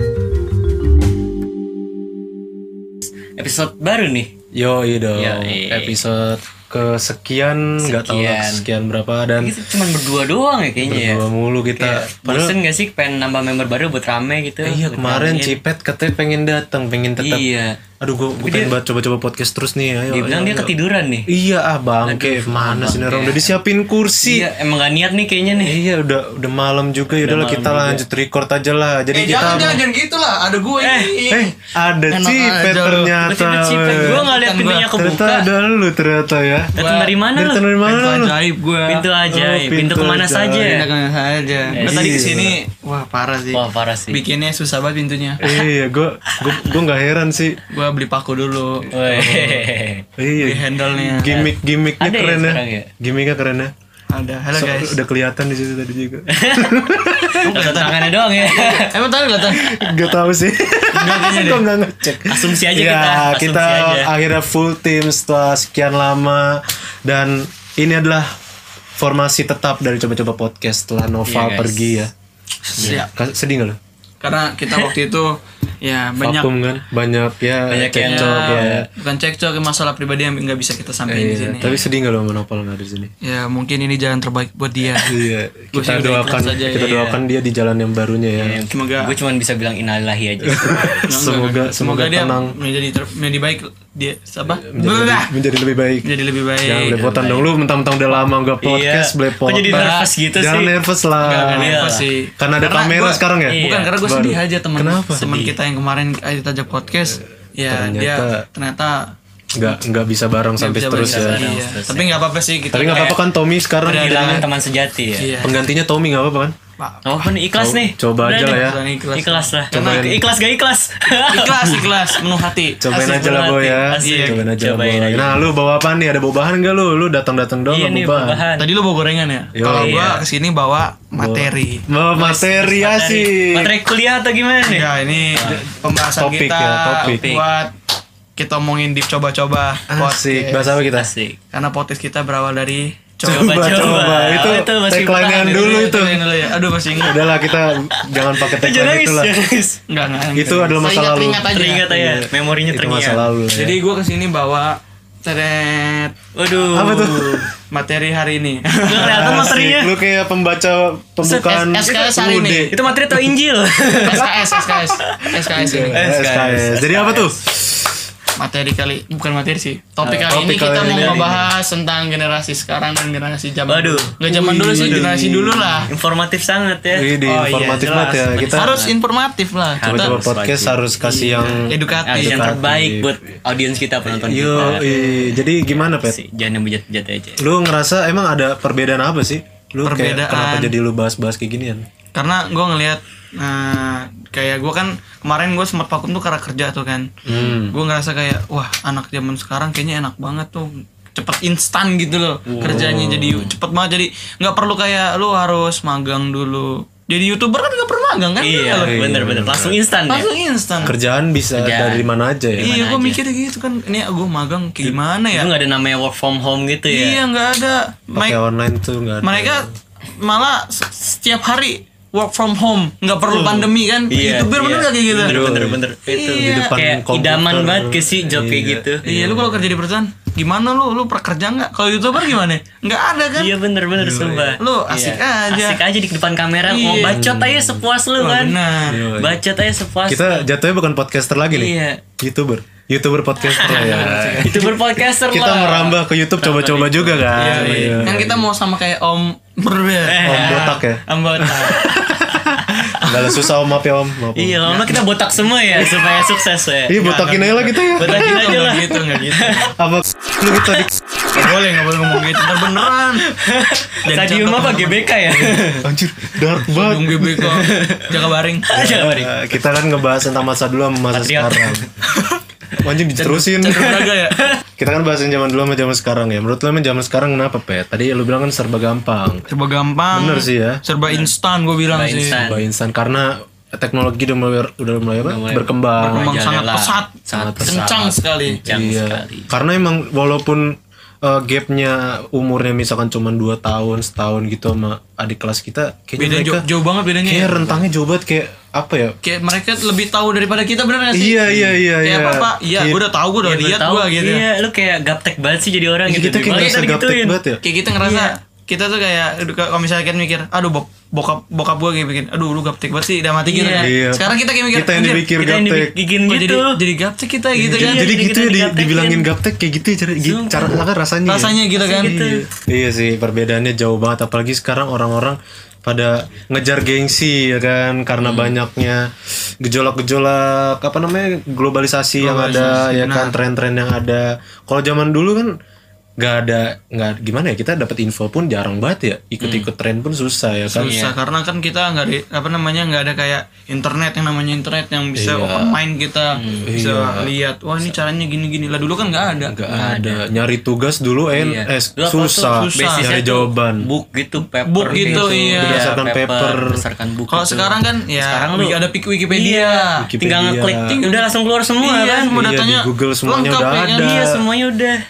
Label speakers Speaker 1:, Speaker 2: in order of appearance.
Speaker 1: Episode baru nih.
Speaker 2: Yo, dong.
Speaker 1: Yoi.
Speaker 2: Episode kesekian, nggak tahu lah
Speaker 1: Sekian.
Speaker 2: berapa dan
Speaker 1: Kita cuma berdua doang ya kayaknya ya.
Speaker 2: berdua mulu kita. Padahal
Speaker 1: Bosen gak sih pengen nambah member baru buat rame gitu?
Speaker 2: iya
Speaker 1: buat
Speaker 2: kemarin
Speaker 1: ramein.
Speaker 2: Cipet katanya pengen datang, pengen tetap.
Speaker 1: Iya.
Speaker 2: Aduh, gue gue pengen banget coba-coba podcast terus nih. Ayo,
Speaker 1: Dia
Speaker 2: ayo,
Speaker 1: bilang dia
Speaker 2: ayo.
Speaker 1: ketiduran nih.
Speaker 2: Iya ah bangke, mana sih orang udah disiapin kursi.
Speaker 1: Iya, emang gak niat nih kayaknya nih.
Speaker 2: Iya udah udah malam juga ya udahlah kita lanjut record aja lah. Jadi
Speaker 3: Eh
Speaker 2: kita
Speaker 3: jangan jangan jangan gitu lah, ada gue ini.
Speaker 2: eh ada Cipet ternyata.
Speaker 1: Gue gak liat pintunya
Speaker 3: gua-
Speaker 2: Ternyata
Speaker 1: kebuka.
Speaker 2: ada lu ternyata ya.
Speaker 1: Datang dari mana lu?
Speaker 2: dari mana
Speaker 3: Pintu
Speaker 2: lu?
Speaker 3: ajaib gue.
Speaker 1: Pintu ajaib.
Speaker 2: Oh,
Speaker 1: pintu,
Speaker 2: pintu
Speaker 1: ke mana
Speaker 2: ajaib.
Speaker 1: saja?
Speaker 3: Pindah ke mana saja. Gue tadi
Speaker 2: Iya.
Speaker 3: ke sini, wah parah sih.
Speaker 1: Wah parah sih.
Speaker 3: Bikinnya susah banget pintunya.
Speaker 2: Iya, gue gue gue nggak heran sih.
Speaker 3: Gue beli paku dulu.
Speaker 2: Iya,
Speaker 3: Beli handle-nya.
Speaker 2: gimmick gimmicknya
Speaker 1: Ada ya
Speaker 2: keren ya.
Speaker 1: ya?
Speaker 2: Gimmicknya keren ya.
Speaker 3: Ada. Halo
Speaker 2: So-
Speaker 3: guys.
Speaker 2: udah kelihatan di situ tadi juga.
Speaker 1: Tanda tangannya doang ya.
Speaker 3: Emang tadi kelihatan?
Speaker 2: Gak tahu sih. Gue nggak ngecek.
Speaker 1: Asumsi aja
Speaker 2: ya,
Speaker 1: kita. Asumsi
Speaker 2: kita
Speaker 1: aja.
Speaker 2: akhirnya full team setelah sekian lama dan ini adalah formasi tetap dari coba-coba podcast setelah Nova
Speaker 1: guys.
Speaker 2: pergi ya.
Speaker 3: Siap.
Speaker 2: Sedih gak lo?
Speaker 3: Karena kita waktu itu ya banyak
Speaker 2: Vakum kan? Banyak ya
Speaker 1: Banyak yang-
Speaker 2: cekcok
Speaker 3: ya,
Speaker 2: ya.
Speaker 3: bukan cekcok masalah pribadi yang nggak bisa kita sampaikan di
Speaker 2: Iya,
Speaker 3: sini.
Speaker 2: tapi sedih gak lo sama Nopal gak ada di sini?
Speaker 3: Ya mungkin ini jalan terbaik buat dia.
Speaker 2: Iya, kita doakan
Speaker 3: aja,
Speaker 2: kita
Speaker 3: iya.
Speaker 2: doakan dia di jalan yang barunya ya.
Speaker 3: Semoga
Speaker 1: Gue cuma bisa bilang innalillahi aja.
Speaker 2: semoga semoga
Speaker 3: dia
Speaker 2: tenang
Speaker 3: menjadi ter, menjadi baik dia apa?
Speaker 2: menjadi, menjadi lebih baik.
Speaker 3: Menjadi lebih baik.
Speaker 2: Jangan belepotan dong lu mentang-mentang udah lama gak podcast
Speaker 1: Iya.
Speaker 2: belepotan.
Speaker 1: Kok jadi nervous gitu
Speaker 2: Jangan
Speaker 1: sih?
Speaker 2: nervous lah.
Speaker 3: Enggak, enggak
Speaker 1: Iya.
Speaker 3: nervous sih.
Speaker 2: Karena ada kamera
Speaker 3: gua-
Speaker 2: sekarang ya?
Speaker 1: Iya.
Speaker 3: Bukan karena gue sedih aja teman
Speaker 2: Kenapa?
Speaker 3: teman kita yang kemarin aja tajak podcast. Ya dia
Speaker 2: Ternyata-
Speaker 3: ternyata
Speaker 2: Nggak nggak bisa bareng sampai
Speaker 3: bisa
Speaker 2: terus ya.
Speaker 3: Iya. Tapi nggak apa-apa sih kita.
Speaker 2: Tapi nggak apa-apa kan Tommy sekarang
Speaker 1: Kehilangan teman sejati ya.
Speaker 3: Iya.
Speaker 2: penggantinya Tommy nggak apa-apa kan?
Speaker 3: Pak.
Speaker 1: Oh, kan ikhlas nih.
Speaker 2: coba
Speaker 1: Udah
Speaker 2: aja
Speaker 1: nih.
Speaker 2: lah ya.
Speaker 3: Ikhlas.
Speaker 1: Ikhlas lah.
Speaker 2: Cobain.
Speaker 1: Ikhlas gak ikhlas?
Speaker 3: Ikhlas, ikhlas, penuh hati.
Speaker 2: Cobain
Speaker 1: Asik
Speaker 2: aja lah boy
Speaker 1: nih,
Speaker 2: ya.
Speaker 1: asik.
Speaker 2: Cobain aja
Speaker 1: Cobain
Speaker 2: boy.
Speaker 1: aja.
Speaker 2: Nah lu bawa apa nih? Ada bawa bahan gak lu? Lu datang-datang dong
Speaker 1: Iya nih
Speaker 2: bawa bahan.
Speaker 3: Tadi lu bawa gorengan ya? Kalau
Speaker 1: Iya.
Speaker 3: gua ke sini bawa materi.
Speaker 2: Bawa materi asik.
Speaker 1: Materi kuliah atau gimana nih?
Speaker 3: Ya ini pembahasan
Speaker 2: Topik
Speaker 3: kita
Speaker 2: ya, topik.
Speaker 3: buat kita omongin di coba-coba
Speaker 2: Asik. Bahasa apa kita?
Speaker 1: Asik.
Speaker 3: Karena podcast kita berawal dari coba.
Speaker 1: Masih
Speaker 2: tagline yang
Speaker 1: bertahan
Speaker 2: dulu itu.
Speaker 3: Yang dulu ya. Aduh masih ingat.
Speaker 2: Udahlah kita jangan pakai tagline itu lah.
Speaker 1: jangan nangis.
Speaker 3: Enggak, enggak.
Speaker 2: Itu adalah masa lalu.
Speaker 3: Teringat aja.
Speaker 1: Teringat aja, memorinya
Speaker 2: Itu
Speaker 1: teringat.
Speaker 2: masa lalu. ya.
Speaker 3: Jadi gua ke sini bawa teret
Speaker 1: Waduh.
Speaker 2: Apa tuh?
Speaker 3: materi hari ini.
Speaker 1: Gak kelihatan materinya.
Speaker 2: Lu kayak pembaca pembukaan
Speaker 3: S- SKS hari ini.
Speaker 1: Itu materi atau Injil?
Speaker 3: SKS, SKS, SKS ini.
Speaker 2: SKS. Jadi apa tuh?
Speaker 3: Materi kali, bukan materi sih. Topik
Speaker 2: Ah,
Speaker 3: kali
Speaker 2: topik
Speaker 3: ini
Speaker 2: kali
Speaker 3: kita mau ngebahas tentang generasi sekarang dan generasi zaman
Speaker 1: Waduh.
Speaker 3: dulu. Nggak zaman dulu sih, generasi dulu lah.
Speaker 1: Informatif sangat ya.
Speaker 2: Wih,
Speaker 3: Oh, iya,
Speaker 2: informatif
Speaker 3: jelas.
Speaker 2: banget ya. Kita
Speaker 3: Harus informatif lah. Kita
Speaker 2: coba-coba podcast harus kasih yang
Speaker 3: edukatif.
Speaker 1: Yang
Speaker 2: Edukatif.
Speaker 1: terbaik buat audiens kita penonton
Speaker 2: Yo,
Speaker 1: kita.
Speaker 2: eh, jadi gimana Pet?
Speaker 1: Jangan yang bejat-bejat aja.
Speaker 2: Lu ngerasa emang ada perbedaan apa sih? Lu kayak
Speaker 3: Perbedaan.
Speaker 2: kenapa jadi lu bahas-bahas kayak ginian?
Speaker 3: Karena gue ngelihat nah, kayak gue kan kemarin gue sempat vakum tuh karena kerja tuh kan.
Speaker 2: Hmm.
Speaker 3: Gue ngerasa kayak wah anak zaman sekarang kayaknya enak banget tuh cepet instan gitu loh kerjanya jadi cepet banget jadi nggak perlu kayak lu harus magang dulu jadi youtuber kan nggak perlu magang kan
Speaker 1: Iya,
Speaker 3: Kalau-
Speaker 1: bener-bener. Langsung instan ya.
Speaker 3: langsung instan
Speaker 2: Kerjaan bisa
Speaker 1: Kerjaan.
Speaker 2: dari mana aja ya?
Speaker 3: iya gue mikirnya gitu kan ini gue magang kayak gimana ya
Speaker 1: Itu gak ada namanya work from home gitu ya.
Speaker 3: iya nggak ada
Speaker 2: Pakai
Speaker 3: Mereka-
Speaker 2: online tuh enggak ada.
Speaker 3: mereka malah se- setiap hari work from home nggak perlu pandemi kan
Speaker 1: Iya.
Speaker 3: youtuber bener
Speaker 1: iya.
Speaker 3: nggak kayak gitu
Speaker 1: Bener bener bener. Itu
Speaker 3: Iya.
Speaker 2: Di depan
Speaker 1: kayak
Speaker 2: komputer.
Speaker 1: idaman banget ke sih job kayak gitu.
Speaker 3: Iya, lu kalau kerja di perusahaan gimana lu? Lu prakerja nggak? Kalau youtuber gimana? Nggak ada kan?
Speaker 1: Iya bener bener sumpah.
Speaker 3: Lu asik
Speaker 1: Iya.
Speaker 3: aja.
Speaker 1: Asik aja di depan kamera mau
Speaker 3: Iya.
Speaker 1: bacot aja sepuas lu kan.
Speaker 3: benar.
Speaker 1: Bacot aja sepuas.
Speaker 2: Kita jatuhnya bukan podcaster lagi nih.
Speaker 1: Iya.
Speaker 2: YouTuber. YouTuber podcaster ya.
Speaker 1: itu berpodcaster
Speaker 2: Kita
Speaker 1: lah.
Speaker 2: merambah ke YouTube coba-coba juga kan. Iya.
Speaker 3: Kan kita mau sama kayak Om Ber
Speaker 1: Eh.
Speaker 2: Om botak ya.
Speaker 1: Anggota.
Speaker 2: Enggak lah susah om maaf ya om. Maaf, Om.
Speaker 1: iya, lama kita botak semua ya supaya sukses ya.
Speaker 2: Iya botakin aja lah kita ya.
Speaker 1: Botakin aja lah.
Speaker 3: Gitu, nggak gitu.
Speaker 2: Apa lu kita di
Speaker 3: Nggak boleh, nggak boleh ngomong gitu. Ntar beneran.
Speaker 1: Stadium apa. GBK ya?
Speaker 2: anjir dark banget.
Speaker 3: Stadium GBK. Jaga
Speaker 1: mari.
Speaker 2: Eh, kita kan ngebahas tentang masa dulu sama masa sekarang. Anjing diterusin.
Speaker 3: Ya.
Speaker 2: kita kan bahasin zaman dulu sama zaman sekarang ya. Menurut lu emang zaman sekarang kenapa, Pet? Tadi lu bilang kan serba gampang.
Speaker 3: Serba gampang.
Speaker 2: Bener sih ya.
Speaker 3: Serba instan gue bilang
Speaker 1: Serba
Speaker 3: sih.
Speaker 1: instan.
Speaker 2: Serba instan karena teknologi udah mulai udah mulai apa?
Speaker 1: mulai
Speaker 2: berkembang.
Speaker 3: Berkembang sangat pesat.
Speaker 1: Sangat pesat.
Speaker 3: Kencang sekali.
Speaker 1: Kencang
Speaker 2: Iya.
Speaker 1: sekali.
Speaker 2: Karena emang walaupun eh, gapnya umurnya misalkan cuma 2 tahun setahun gitu sama adik kelas kita kayaknya
Speaker 3: Beda
Speaker 2: mereka
Speaker 3: jauh, jauh banget bedanya.
Speaker 2: kayak
Speaker 3: ya.
Speaker 2: rentangnya jauh banget kayak apa ya
Speaker 3: Kayak mereka lebih tahu daripada kita bener gak sih?
Speaker 2: Iya, iya, iya,
Speaker 3: Kayak
Speaker 2: iya.
Speaker 3: apa Pak? Iya,
Speaker 2: Iya.
Speaker 3: gue udah tahu, gue udah lihat
Speaker 1: Tahu,
Speaker 3: gue gitu.
Speaker 1: Iya, lu kayak gaptek banget sih jadi orang
Speaker 2: Iya,
Speaker 1: gitu.
Speaker 2: kita kayak ngerasa gaptek banget ya
Speaker 3: Kayak kita ngerasa kita tuh kayak kalau misalnya kita mikir, aduh bok bokap bokap gue kayak bikin, aduh lu gaptek banget sih, udah mati gitu
Speaker 1: Iya.
Speaker 3: kan.
Speaker 2: Iya.
Speaker 3: Sekarang kita kayak mikir,
Speaker 2: kita yang dipikir
Speaker 1: Kita yang
Speaker 2: gaptek
Speaker 1: dibikin
Speaker 3: kok
Speaker 1: gitu.
Speaker 3: jadi jadi gaptek kita gitu
Speaker 2: Jadi-
Speaker 3: kan.
Speaker 2: jadi
Speaker 1: kita
Speaker 2: gitu ya di- dibilangin gaptek kayak gitu ya cara- gi-
Speaker 1: Sumpah.
Speaker 2: cara cara rasanya ya.
Speaker 3: Rasanya gitu kan.
Speaker 1: gitu.
Speaker 2: Iya. Iya sih perbedaannya jauh banget apalagi sekarang orang-orang pada ngejar gengsi ya kan karena
Speaker 3: Hmm.
Speaker 2: banyaknya gejolak-gejolak apa namanya globalisasi, yang ada ya kan tren-tren yang ada. Kalau zaman dulu kan nggak ada nggak gimana ya kita dapat info pun jarang banget ya ikut-ikut tren pun susah ya kan.
Speaker 3: Susah karena kan kita nggak di apa namanya nggak ada kayak internet yang namanya internet yang bisa open mind kita bisa lihat wah ini caranya gini-gini lah dulu kan nggak ada.
Speaker 2: Nggak ada nyari tugas dulu en
Speaker 1: Iya.
Speaker 2: eh,
Speaker 1: apa tuh?
Speaker 2: susah,
Speaker 3: Susah.
Speaker 1: Basisnya
Speaker 2: nyari
Speaker 1: tuh
Speaker 2: jawaban.
Speaker 1: Book gitu, paper
Speaker 3: Book gitu, iya.
Speaker 2: Berdasarkan paper.
Speaker 1: Berdasarkan book.
Speaker 3: Kalau
Speaker 1: gitu.
Speaker 3: sekarang kan ya
Speaker 1: Sekarang lu-
Speaker 3: ada Wiki- Wikipedia.
Speaker 1: Iya,
Speaker 2: Wikipedia.
Speaker 1: tinggal ngeklik udah langsung keluar semua
Speaker 3: Iya,
Speaker 1: kan.
Speaker 3: semua
Speaker 2: Iya,
Speaker 3: datanya
Speaker 2: di Google semuanya
Speaker 3: lengkap
Speaker 2: udah
Speaker 3: ya kan?
Speaker 2: ada.
Speaker 1: Iya, semuanya udah.